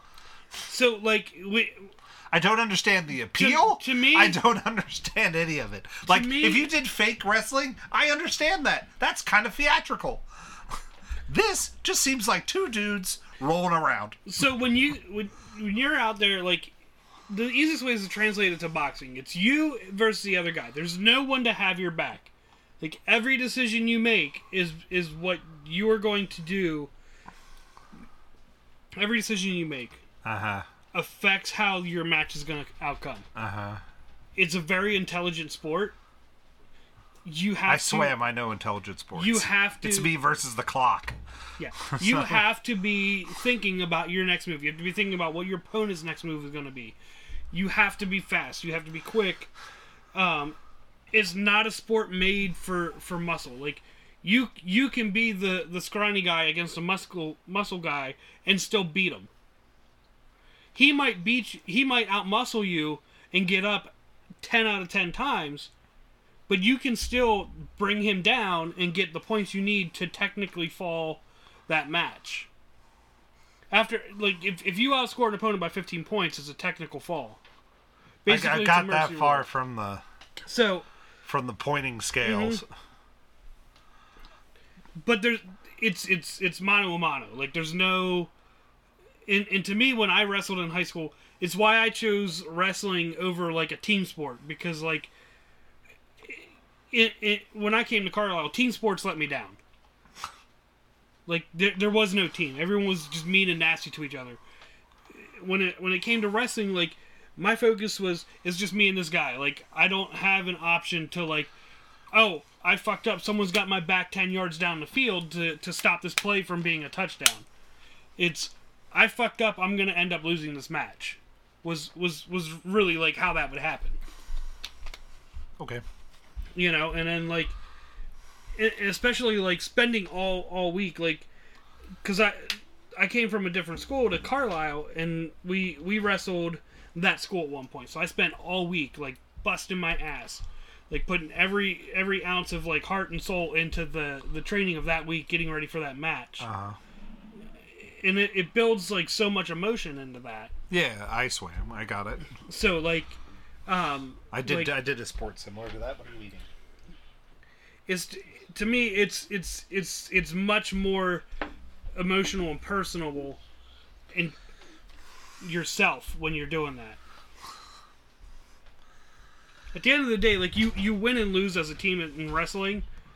So like we. I don't understand the appeal. to me- I don't understand any of it. Like, me- if you did fake wrestling, I understand that. That's kind of theatrical. this just seems like two dudes rolling around. so when you when, when you're out there like the easiest way is to translate it to boxing it's you versus the other guy there's no one to have your back like every decision you make is is what you are going to do every decision you make Uh Uh-huh. huh. affects how your match is going to outcome Uh huh. it's a very intelligent sport you have I to- swam. I know intelligent sports. You have to- It's me versus the clock. Yeah. You have to be thinking about your next move. You have to be thinking about what your opponent's next move is going to be. You have to be fast. You have to be quick. Um, it's not a sport made for, for muscle. Like you you can be the, the scrawny guy against a muscle muscle guy and still beat him. He might beat you, he might outmuscle you and get up 10 out of 10 times, but you can still bring him down and get the points you need to technically fall that match. After like if, if you outscore an opponent by 15 points, it's a technical fall. I, I it's a got that mercy far rule. from the So, from the pointing scales. Mm-hmm. but there's it's it's it's mano a mano. Like there's no and, and to me when I wrestled in high school, it's why I chose wrestling over like a team sport because like it, it when I came to Carlisle, team sports let me down. Like there, there was no team. Everyone was just mean and nasty to each other. When it when it came to wrestling, like my focus was it's just me and this guy. Like I don't have an option to like oh, I fucked up. Someone's got my back 10 yards down the field to, to stop this play from being a touchdown. It's, I fucked up. I'm going to end up losing this match. Was, was, was really like how that would happen Okay. you know and then like e- especially like spending all all week like because i i came from a different school to carlisle and we we wrestled that school at one point so i spent all week like busting my ass like putting every every ounce of like heart and soul into the the training of that week getting ready for that match Uh-huh. and it, it builds like so much emotion into that Yeah, I swam. I got it. so like um I did. Like- I did a sport similar to that. What are you eating? it's to me it's it's it's it's much more emotional and personable and yourself when you're doing that at the end of the day like you you win and lose as a team in, in wrestling